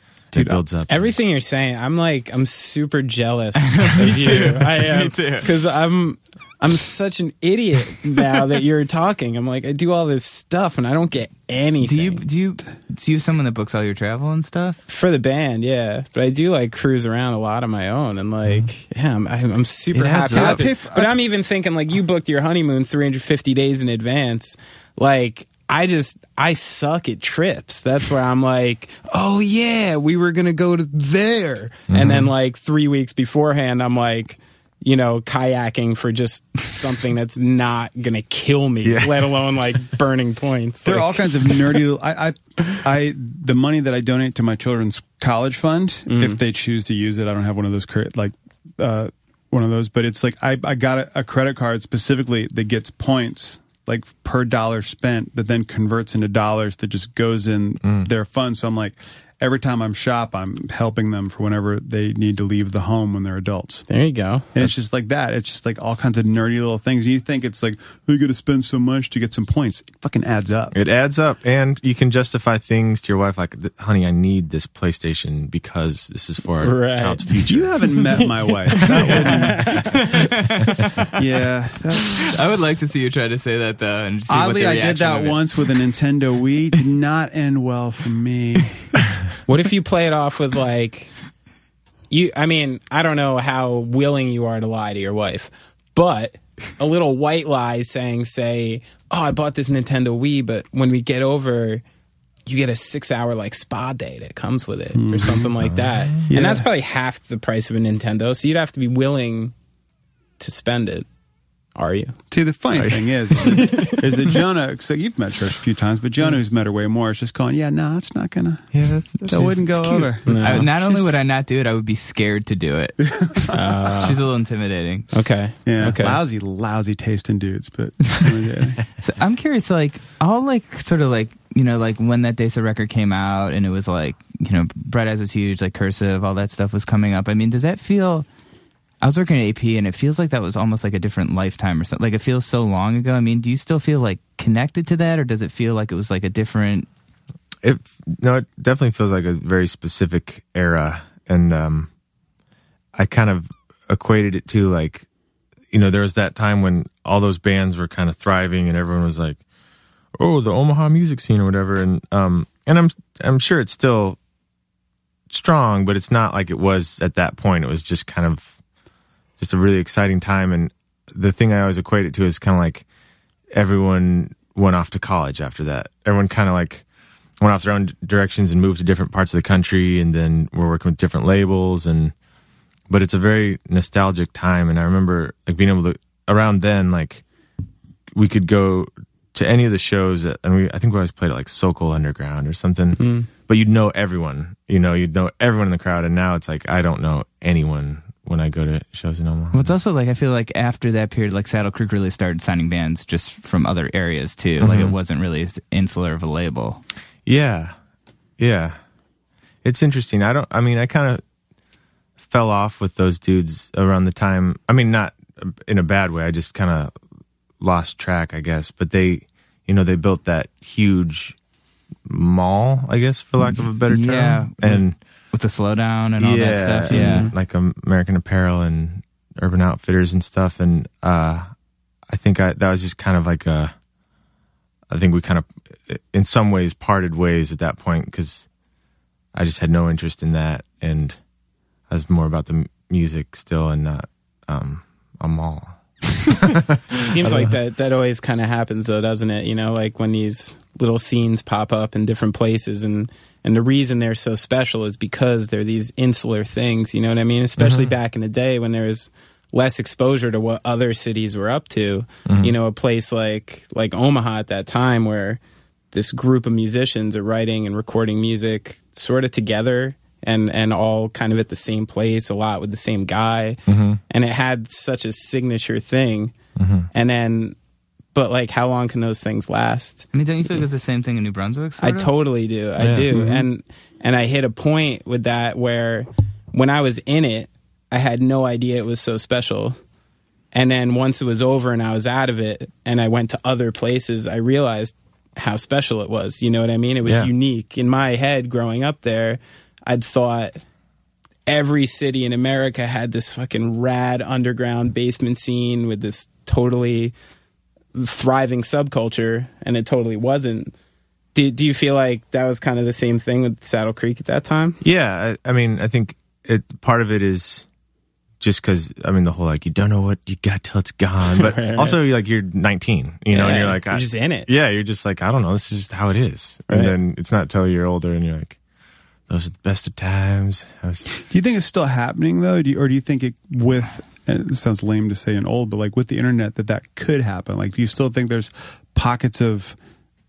Dude, it builds up Everything you're saying, I'm like I'm super jealous of you. I am because I'm I'm such an idiot now that you're talking. I'm like I do all this stuff and I don't get anything. Do you do you do you have someone that books all your travel and stuff? for the band, yeah. But I do like cruise around a lot on my own, and like, yeah, I'm, I'm I'm super Mm-hmm. It adds happy. up. with it. but I'm even thinking like you booked your honeymoon 350 days in advance. Like, I just I suck at trips. That's where I'm like, oh yeah, we were gonna go to there, and Mm-hmm. then like three weeks beforehand, I'm like. You know, kayaking for just something that's not gonna kill me, let alone like burning points. There are Like- all kinds of nerdy. little- I, I, I, the money that I donate to my children's college fund, if they choose to use it, I don't have one of those cur- like uh, one of those, but it's like I, I got a, a credit card specifically that gets points like per dollar spent that then converts into dollars that just goes in their fund. So I'm like, every time I'm shop, I'm helping them for whenever they need to leave the home when they're adults. There you go. And it's just like that. It's just like all kinds of nerdy little things. You think it's like, we got to spend so much to get some points. It fucking adds up. It adds up, and you can justify things to your wife like, "Honey, I need this PlayStation because this is for our Right. child's future." You haven't met my wife. That wouldn't- yeah. that- I would like to see you try to say that though, and see what oddly, the I did reaction that of it- once with a Nintendo Wii. Did not end well for me. What if you play it off with like you I mean, I don't know how willing you are to lie to your wife, but a little white lie saying say, "Oh, I bought this Nintendo Wii, but when we get over, you get a 6-hour like spa day that comes with it or something like that." And that's probably half the price of a Nintendo, so you'd have to be willing to spend it. Are you? See, the funny thing is, is that, is that Jonah, so you've met Trish a few times, but Jonah, who's met her way more, is just going, yeah, no, it's not going to. Yeah, that's, That wouldn't go over. I, Uh, not only would I not do it, I would be scared to do it. She's a little intimidating. Okay. Yeah, Okay. lousy, lousy taste in dudes, but So I'm curious, like all like sort of like you know like when that Desa record came out and it was like you know Bright Eyes was huge, like Cursive, all that stuff was coming up. I mean, does that feel? I was working at AP and it feels like that was almost like a different lifetime or something. Like it feels so long ago. I mean, do you still feel like connected to that, or does it feel like it was like a different? it no it definitely feels like a very specific era and um i kind of equated it to like you know there was that time when all those bands were kind of thriving and everyone was like oh the omaha music scene or whatever and um and i'm i'm sure it's still strong but it's not like it was at that point it was just kind of just a really exciting time and the thing i always equate it to is kind of like everyone went off to college after that everyone kind of like went off their own directions and moved to different parts of the country and then we're working with different labels and but it's a very nostalgic time and i remember like being able to around then like we could go to any of the shows that- and we i think we always played at like sokol underground or something but you'd know everyone you know you'd know everyone in the crowd and now it's like i don't know anyone when i go to shows in omaha Well, it's also like I feel like after that period, like Saddle Creek really started signing bands just from other areas too. Like it wasn't really as insular of a label. Yeah. Yeah. It's interesting. I don't I mean I kind of fell off with those dudes around the time. I mean not in a bad way. I just kind of lost track, I guess. But they, you know, they built that huge mall, I guess for lack of a better term. Yeah. And with the slowdown and all that stuff. Yeah. and, like American Apparel and Urban Outfitters and stuff. And uh, I think I that was just kind of like a. I think we kind of, in some ways, parted ways at that point because I just had no interest in that, and I was more about the m- music still and not um, a mall. Seems like that that always kind of happens though, doesn't it? You know, like when these little scenes pop up in different places and and the reason they're so special is because they're these insular things, you know what I mean? Especially back in the day when there was less exposure to what other cities were up to. You know, a place like like Omaha at that time where this group of musicians are writing and recording music sort of together and and all kind of at the same place a lot with the same guy and it had such a signature thing and then but like how long can those things last I mean, don't you feel like it's the same thing in New Brunswick? i sort of? totally do i do and and i hit a point with that where when i was in it i had no idea it was so special and then once it was over and i was out of it and i went to other places i realized how special it was you know what i mean it was Yeah. unique in my head growing up there i'd thought every city in America had this fucking rad underground basement scene with this totally thriving subculture, and it totally wasn't. Do, do you feel like that was kind of the same thing with Saddle Creek at that time? Yeah, I, I mean, I think it part of it is just because I mean the whole like you don't know what you got till it's gone, but also like you're 19, you know, and Yeah, you're like you're I- just in it. Yeah, you're just like I don't know, this is just how it is, Right. and then it's not till you're older and you're like those are the best of times. I was- Do you think it's still happening though, do you, or do you think it with? And it sounds lame to say an old, but like with the internet, that that could happen. Like, do you still think there's pockets of